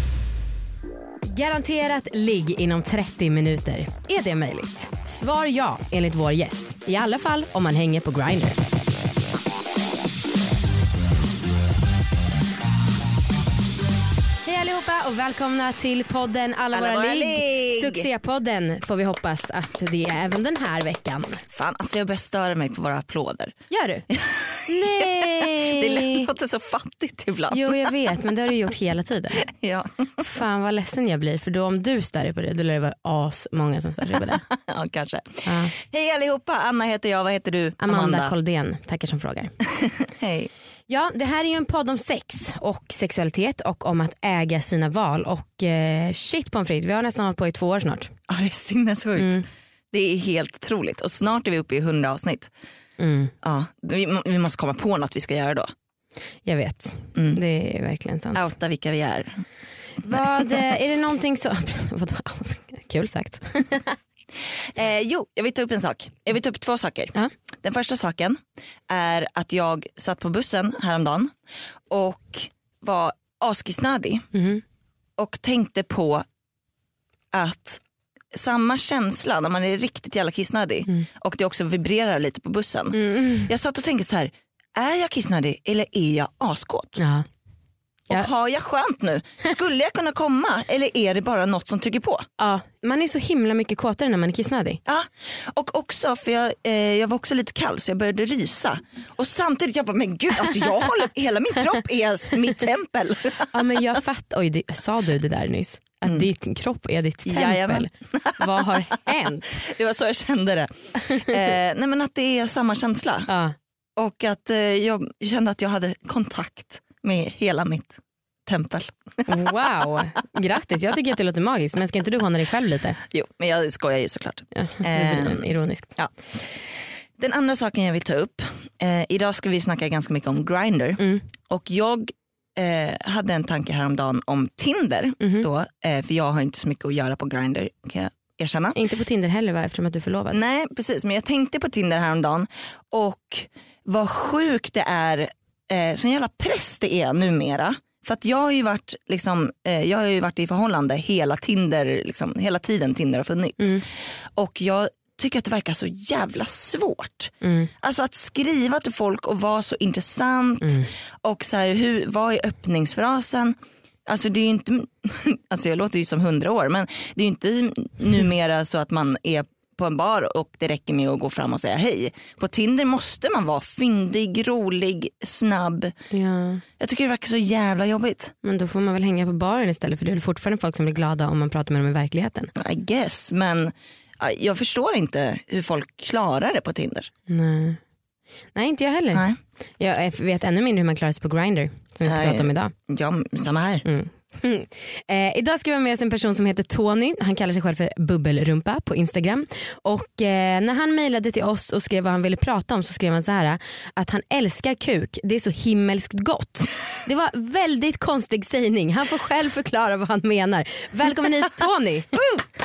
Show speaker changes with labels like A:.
A: Garanterat ligg inom 30 minuter. Är det möjligt? Svar ja, enligt vår gäst. I alla fall om man hänger på Grindr. Hej allihopa och välkomna till podden Alla,
B: Alla
A: våra
B: våra
A: ligg.
B: ligg.
A: Succépodden får vi hoppas att det är även den här veckan.
B: Fan, alltså jag börjar störa mig på våra applåder.
A: Gör du? Nej!
B: Det låter så fattigt ibland.
A: Jo jag vet men det har du gjort hela tiden.
B: Ja.
A: Fan vad ledsen jag blir för då om du stör dig på det då lär det vara as många som stör sig på det.
B: ja, kanske.
A: Ja.
B: Hej allihopa, Anna heter jag. Vad heter du?
A: Amanda, Koldén, tackar som frågar.
B: Hej.
A: Ja, det här är ju en podd om sex och sexualitet och om att äga sina val och eh, shit på en fritt, vi har nästan hållit på i två år snart.
B: Ja, det är sinnessjukt.
A: Mm.
B: Det är helt otroligt och snart är vi uppe i 100 avsnitt.
A: Mm,
B: Ja, vi, vi måste komma på något vi ska göra då.
A: jag vet,
B: Mm.
A: det är verkligen sant.
B: Outa vilka vi är.
A: Vad, eh, är det någonting som, vadå, kul sagt.
B: Eh, jo, jag vill ta upp en sak. Jag vill ta upp två saker.
A: Ja.
B: Den första saken är att jag satt på bussen häromdagen och var askissnödig
A: Mhm.
B: och tänkte på att samma känsla när man är riktigt jävla kissnödig
A: Mm.
B: och det också vibrerar lite på bussen. Jag satt och tänkte så här, är jag kissnödig eller är jag askåt?
A: Ja.
B: Och
A: Ja.
B: har jag skönt nu? Skulle jag kunna komma eller är det bara något som trycker på?
A: ja, man är så himla mycket kåtare när man är kissnödig.
B: Ja, och också för jag, eh, jag var också lite kall så jag började rysa. Och samtidigt jag bara, men gud alltså jag håller, hela min kropp är mitt tempel.
A: Ja men jag fattar, oj det, sa du det där nyss? Att din kropp är ditt tempel?
B: Mm.
A: Vad har hänt?
B: Det var så jag kände det. Eh, nej men att det är samma känsla.
A: Ja.
B: Och att eh, jag kände att jag hade kontakt med hela mitt tempel.
A: Wow, grattis. Jag tycker att det låter magiskt men ska inte du håna dig själv lite?
B: Jo, men jag skojar ju såklart.
A: Ja, är ironiskt.
B: Ja. Den andra saken jag vill ta upp. Eh, idag ska vi snacka ganska mycket om Grindr.
A: Mm.
B: Och jag eh, hade en tanke häromdagen om Tinder.
A: Mhm.
B: Då, eh, för jag har inte så mycket att göra på Grindr kan jag erkänna.
A: Inte på Tinder heller va eftersom att du är förlovad?
B: Nej precis men jag tänkte på Tinder häromdagen och vad sjukt det är, eh, sån jävla press det är numera. För att jag har ju varit, liksom, eh, jag har ju varit i förhållande hela, Tinder, liksom, hela tiden Tinder har funnits.
A: Mm.
B: Och jag tycker att det verkar så jävla svårt.
A: Mm.
B: Alltså att skriva till folk och vara så intressant
A: Mm.
B: och så här, hur, vad är öppningsfrasen? Alltså det är inte, alltså jag låter ju som hundra år men det är ju inte numera så att man är på en bar och det räcker med att gå fram och säga hej. På Tinder måste man vara fyndig, rolig, snabb.
A: Ja,
B: Jag tycker det verkar så jävla jobbigt.
A: men då får man väl hänga på baren istället för det är väl fortfarande folk som blir glada om man pratar med dem i verkligheten.
B: I guess men jag förstår inte hur folk klarar det på Tinder.
A: Nej, Nej inte jag heller.
B: Nej.
A: Jag vet ännu mindre hur man klarar sig på Grindr som vi ska
B: Nej.
A: prata om idag.
B: Ja, samma här.
A: Mm. Mm. Eh, idag ska vi ha med oss en person som heter Tony. Han kallar sig själv för Bubbelrumpa på Instagram. Och eh, när han mejlade till oss och skrev vad han ville prata om så skrev han så här att han älskar kuk. Det är så himmelskt gott. Det var väldigt konstig sägning. Han får själv förklara vad han menar. Välkommen hit Tony.